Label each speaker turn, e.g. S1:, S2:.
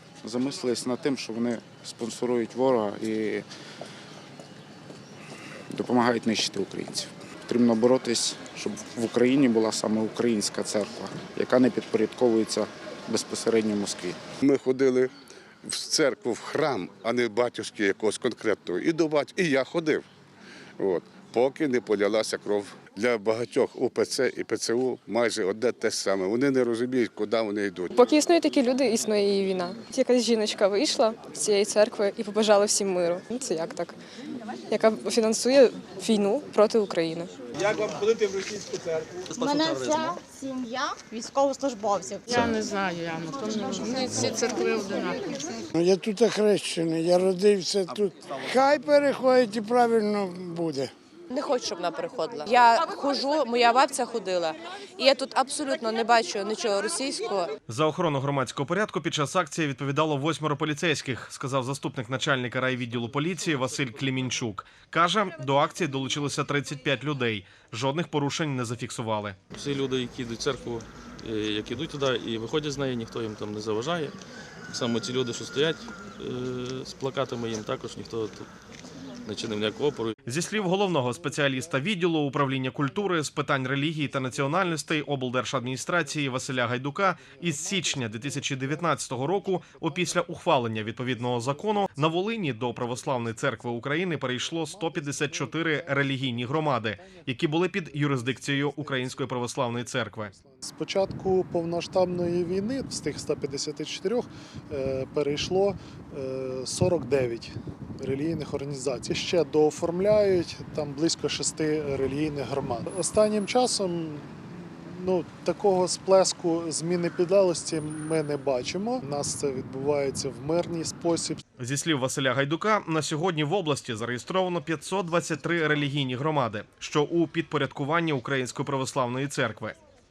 S1: замислились над тим, що вони спонсорують ворога і допомагають нищити українців. Потрібно боротись, щоб в Україні була саме українська церква, яка не підпорядковується безпосередньо Москві.
S2: Ми ходили в церкву, в храм, а не батюшки якогось конкретного. І до батька, і я ходив. От. Поки не полялася кров. Для багатьох УПЦ і ПЦУ майже одне те саме. Вони не розуміють, куди вони йдуть.
S3: Поки існують такі люди, існує і війна. Якась жіночка вийшла з цієї церкви і побажала всім миру. Ну це як так? Яка фінансує війну проти України.
S4: Як вам ходити в російську У мене вся сім'я військовослужбовців.
S5: Я не знаю, я то не всі церкви одинакові.
S6: Ну, я тут охрещений, я родився тут. Хай переходить і правильно буде.
S7: Не хочу, щоб вона переходила. Я хожу, моя бабця ходила, і я тут абсолютно не бачу нічого російського.
S8: За охорону громадського порядку під час акції відповідало восьмеро поліцейських, сказав заступник начальника райвідділу поліції Василь Клімінчук. Каже, до акції долучилося 35 людей. Жодних порушень не зафіксували.
S9: Всі люди, які йдуть в церкву, е, які йдуть туди і виходять з неї, ніхто їм там не заважає. Саме ті люди, що стоять е, з плакатами, їм також ніхто тут не чинив опору.
S8: Зі слів головного спеціаліста відділу управління культури з питань релігії та національностей облдержадміністрації Василя Гайдука із січня 2019 року, опісля ухвалення відповідного закону, на Волині до Православної церкви України перейшло 154 релігійні громади, які були під юрисдикцією Української православної церкви.
S10: З початку повноштабної війни з тих 154 е, перейшло е, 49 релігійних організацій. Ще дооформляють там близько шести релігійних громад. Останнім часом ну, такого сплеску зміни підлеглості ми не бачимо. У нас це відбувається в мирний спосіб.
S8: Зі слів Василя Гайдука, на сьогодні в області зареєстровано 523 релігійні громади, що у підпорядкуванні Української православної церкви.